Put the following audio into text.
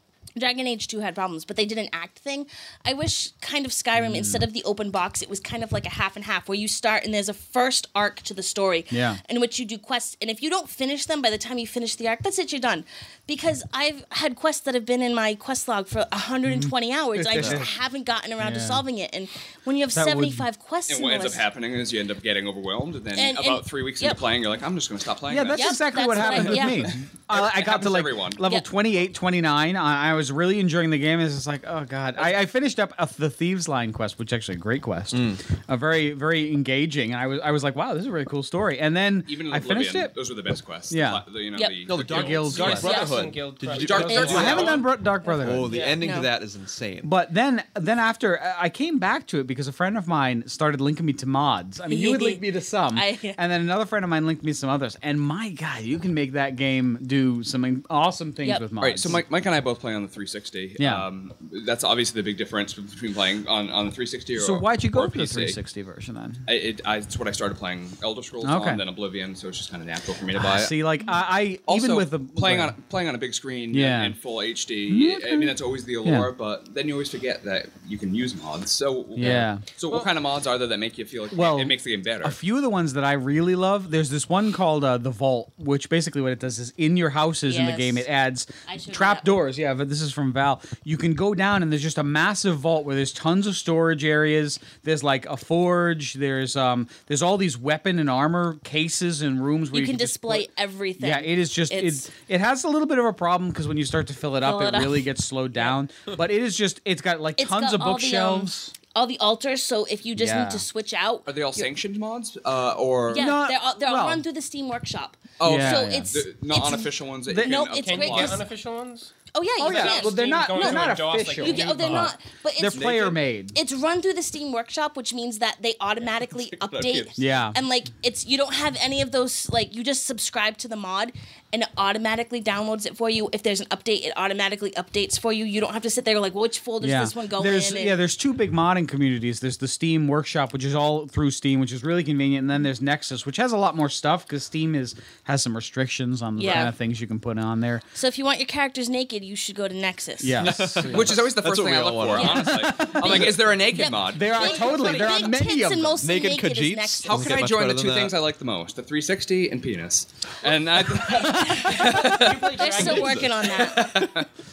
Dragon Age 2 had problems, but they did an act thing. I wish kind of Skyrim, Mm. instead of the open box, it was kind of like a half and half where you start and there's a first arc to the story Yeah. in which you do quests. And if you don't finish them by the time you finish the arc, that's it, you're done. Because I've had quests that have been in my quest log for 120 hours. I just haven't gotten around Mm-hmm. to Yeah. solving it. And when you have That would- 75 quests And in what the ends up list, happening is you end up getting overwhelmed, and then And- about and- three weeks yep. into playing, you're like, I'm just going to stop playing. Yeah, this. that's Yep, exactly that's what what I- happened yeah. with me. Uh, I, I got happens to to like everyone. level Yeah. 28, 29. I, I was really enjoying the game. It's just like, oh god. I, I finished up a, the Thieves Line quest, which is actually a great quest, Mm. a very very engaging. And I was I was like, wow, this is a really cool story. And then Even in I finished Oblivion, it. Those were the best quests. Yeah. The, you know, Yep. the, No, the Dark guilds. Guilds. Dark Yes. Brotherhood. Guild Did you do Brotherhood. Dark- those Dark- as I haven't well? done Bro- Dark Brotherhood. Oh, the Yeah. ending No. to that is insane. But then, then after uh, I- I came back to it because a friend of mine started linking me to mods. I mean, you would link me to some, I- and then another friend of mine linked me to some others. And my God, you can make that game do some awesome things Yep. with All mods. right, so Mike, Mike and I both play on the 360. Yeah. Um, that's obviously the big difference between playing on, on the 360 or So why'd you or go for the PC. 360 version then? I, it, I, it's what I started playing Elder Scrolls Okay. on, then Oblivion, so it's just kind of natural for me to Ah, buy it. See, like I, I also, even with the playing on playing on a big screen Yeah. and, and full HD, I mean that's always the allure. Yeah. But then you always forget that you can use mods. So Yeah. So what kind of mods are there that make you feel like Well, it makes the game better? A few of the ones that I really love. There's this one called uh, the Vault, which basically what it does is in your houses in the Yes. game it adds I showed you trap that. doors. Yeah, but this is from Val. You can go down and there's just a massive vault where there's tons of storage areas. There's like a forge. There's um there's all these weapon and armor cases and rooms where you you, can display displa- everything. Yeah, it is just It's- it. It has a little bit of a problem because when you start to fill it up, Fill it it up. really gets slowed down. But it is just it's got like It's tons got of all the, um, bookshelves. all the altars. So if you just Yeah. need to switch out, are they all sanctioned mods uh, or yeah, Not- they're all, they're well. all run through the Steam Workshop. Oh, Yeah, so yeah. it's the, not it's- unofficial ones? That They- you can No, it's apply? great Can you get 'cause- unofficial ones? Oh yeah, Oh you yeah, can. well they're Steam not going they're to not endorse, like, official. Uh-huh. You can- oh, they're not, but They're it's player made. It's run through the Steam Workshop, which means that they automatically update. Yeah. And like it's you don't have any of those like you just subscribe to the mod and it automatically downloads it for you. If there's an update, it automatically updates for you. You don't have to sit there like, well, which folder does this one go there's, in? Yeah, there's two big modding communities. There's the Steam Workshop, which is all through Steam, which is really convenient, and then there's Nexus, which has a lot more stuff because Steam is has some restrictions on the Yeah. kind of things you can put on there. so if you want your characters naked, you should go to Nexus. Yes. Which is always the first what thing we I all look for, want. honestly. I'm like, is there a naked mod? there are totally there are Big many tits of and them. mostly Naked naked, is Khajiits? Nexus. How can Doesn't get I much join the better two than things that. I like the most? The 360 and penis. And I, They're still working on that.